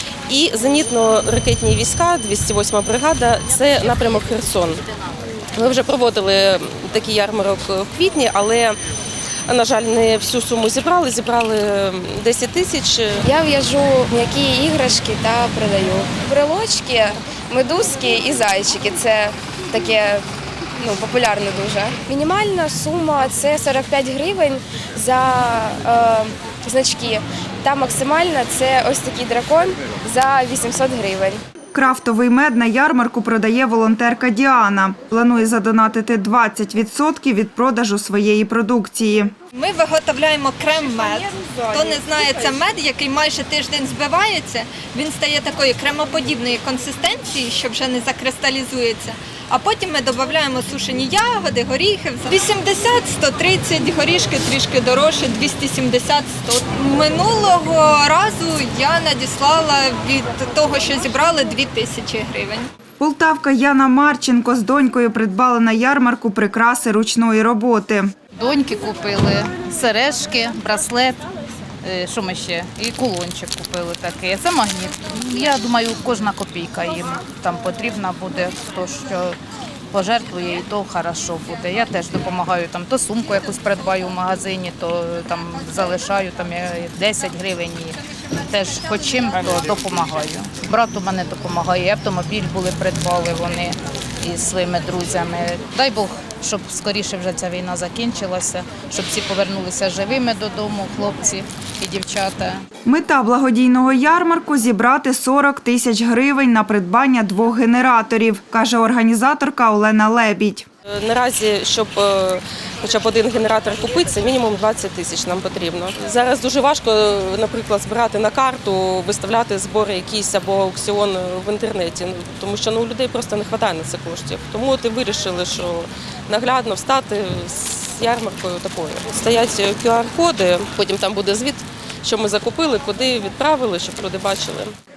і зенітно-ракетні війська, 208 бригада. Це напрямок Херсон. Ми вже проводили такий ярмарок в квітні, але на жаль, не всю суму зібрали. Зібрали 10 тисяч. Я в'яжу м'які іграшки та продаю. Брелочки, медузки і зайчики. Це таке ну, популярне дуже. Мінімальна сума це 45 гривень за е, значки. Та максимальна це ось такий дракон за 800 гривень. Крафтовий мед на ярмарку продає волонтерка Діана. Планує задонатити 20% від продажу своєї продукції. Ми виготовляємо крем-мед. Хто не знає, це мед, який майже тиждень збивається. Він стає такої кремоподібної консистенції, що вже не закристалізується. А потім ми додаємо сушені ягоди, горіхи. 80, 130, горішки трішки дорожче, 270, 100. Минулого разу я надіслала від того, що зібрали 2 тисячі гривень. Полтавка Яна Марченко з донькою придбали на ярмарку прикраси ручної роботи. Доньки купили сережки, браслет. Е, Що ми ще? І кулончик купили такий. Це магніт. Я думаю, кожна копійка їм там потрібна буде, хто що пожертвує, і то хорошо буде. Я теж допомагаю там, то сумку якусь придбаю в магазині, то там залишаю там 10 гривень і теж хоч чим то допомагаю. Брат у мене допомагає, автомобіль були придбали вони із своїми друзями. Дай Бог, щоб скоріше вже ця війна закінчилася, щоб всі повернулися живими додому, хлопці і дівчата. Мета благодійного ярмарку – зібрати 40 тисяч гривень на придбання двох генераторів, каже організаторка Олена Лебідь. Наразі, щоб е, хоча б один генератор купити, це мінімум 20 тисяч нам потрібно. Зараз дуже важко, наприклад, збирати на карту, виставляти збори якісь або аукціон в інтернеті, ну, тому що ну, у людей просто не вистачає на це коштів. Тому от і вирішили, що наглядно встати з ярмаркою такою. Стоять QR-коди, потім там буде звіт, що ми закупили, куди відправили, щоб люди бачили.